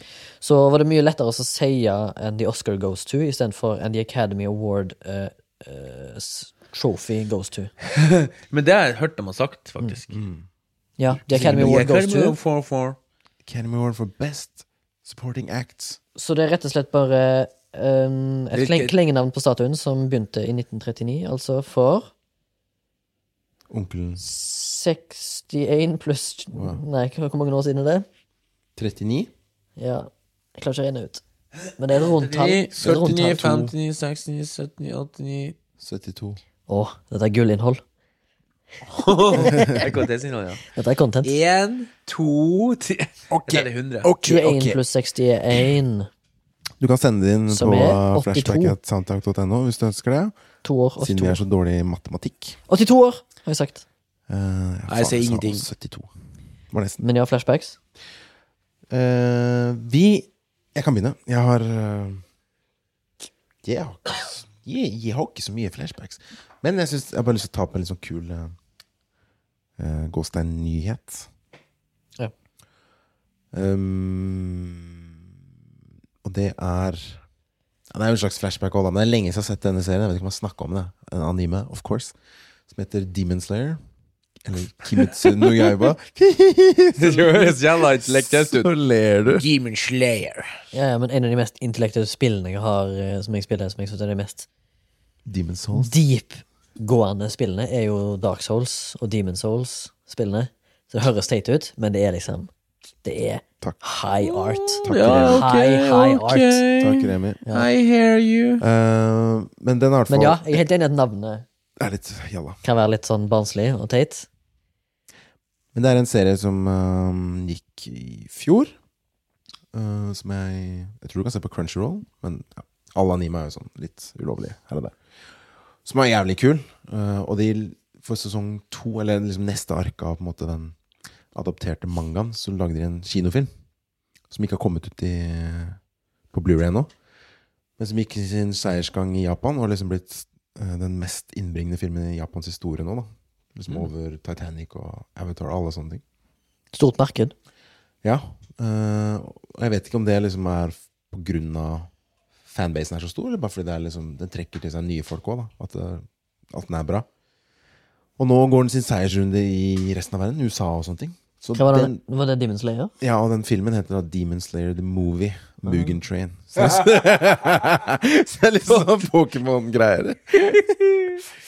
Så var det mye lettere å si enn The Oscar Goes To istedenfor enn The Academy Award eh, eh, s- Trophy Goes To. Men det har jeg hørt dem ha sagt, faktisk. Mm. Ja, The Academy Jeg Award kan Goes To. jo få- få- Academy Award for Best Supporting Acts. Så det er rett og slett bare eh, et kleng- Hvilket- klengenavn på statuen som begynte i 1939, altså for Onkelen 61 pluss Wow. Nei, hvor hvor mange år siden er det? 39. Ja, jeg klarer ikke å regne ut. Men det er et rundt tall. 39, Det er et rundt 49, tall. 59, 69, 70, 89 72. Å, dette er gullinnhold. Jeg kan det si nå, ja. Dette er content. Én, to, tre Eller er det 100? 21 pluss 61. Du kan sende det inn Som på er uh, 82. flashback.soundtrack.no hvis du ønsker det. To år. Siden 82 vi er år. så dårlige i matematikk. 82 år, har jeg sagt. Eh, ja, Nei, jeg faen, sier sa ingenting. 72. Det var nesten. Men jeg har flashbacks. Eh, vi Jeg kan begynne. Jeg har eh, jeg, har ikke, s- jeg, jeg har ikke så mye flashbacks. Men jeg, synes, jeg har bare lyst til å ta opp en litt sånn kul uh, Gåstein-nyhet. Ja. Um, og det er ja, Det er jo en slags flashback også, da, men det er lenge siden jeg har sett denne serien. Jeg vet ikke om jeg snakker om det. En anime, of course. Som heter Demon Slayer. Eller Kimetsu no Yaiba. Det høres jævla Så ler du. Demon Slayer. Ja, ja, men en av de mest intellektuelle spillene jeg har, eh, som jeg spiller, som jeg synes er de mest Demon Souls. deep-gående spillene, er jo Dark Souls og Demon Souls-spillene. Så det høres teit ut, men det er liksom Det er Takk. high art. Takk, Remi. High, high art. Takk, Remi. I hear you. Eh, men den er i hvert Men fall ja, jeg er helt enig i at navnet er litt jalla. kan være litt sånn barnslig og teit. Men det er en serie som eh, gikk i fjor. eh, som jeg Jeg tror du kan se på Crunchyroll, men ja, All anime er jo sånn litt ulovlig her og der. Som er jævlig kul. eh, og de for sesong to, eller liksom neste ark av på en måte den adopterte mangaen, så lagde de en kinofilm. Som ikke har kommet ut i, på Blu-ray ennå. Men som gikk sin seiersgang i Japan, og har liksom blitt eh, den mest innbringende filmen i Japans historie nå. da Liksom Mm. Over Titanic og Avatar og alle sånne ting. Stort marked. Ja, eh, og jeg vet ikke om det liksom er på grunn av fanbasen er så stor, eller bare fordi det er liksom, den trekker til seg nye folk òg, at, det- at den er bra. Og nå går den sin seiersrunde i resten av verden, USA og sånne ting. Så Hva var det? den, Var det Demon Slayer? ja, og den filmen heter da Demon Slayer The Movie, Ah. Mugen Train. Så, så det er litt sånn Pokémon-greier.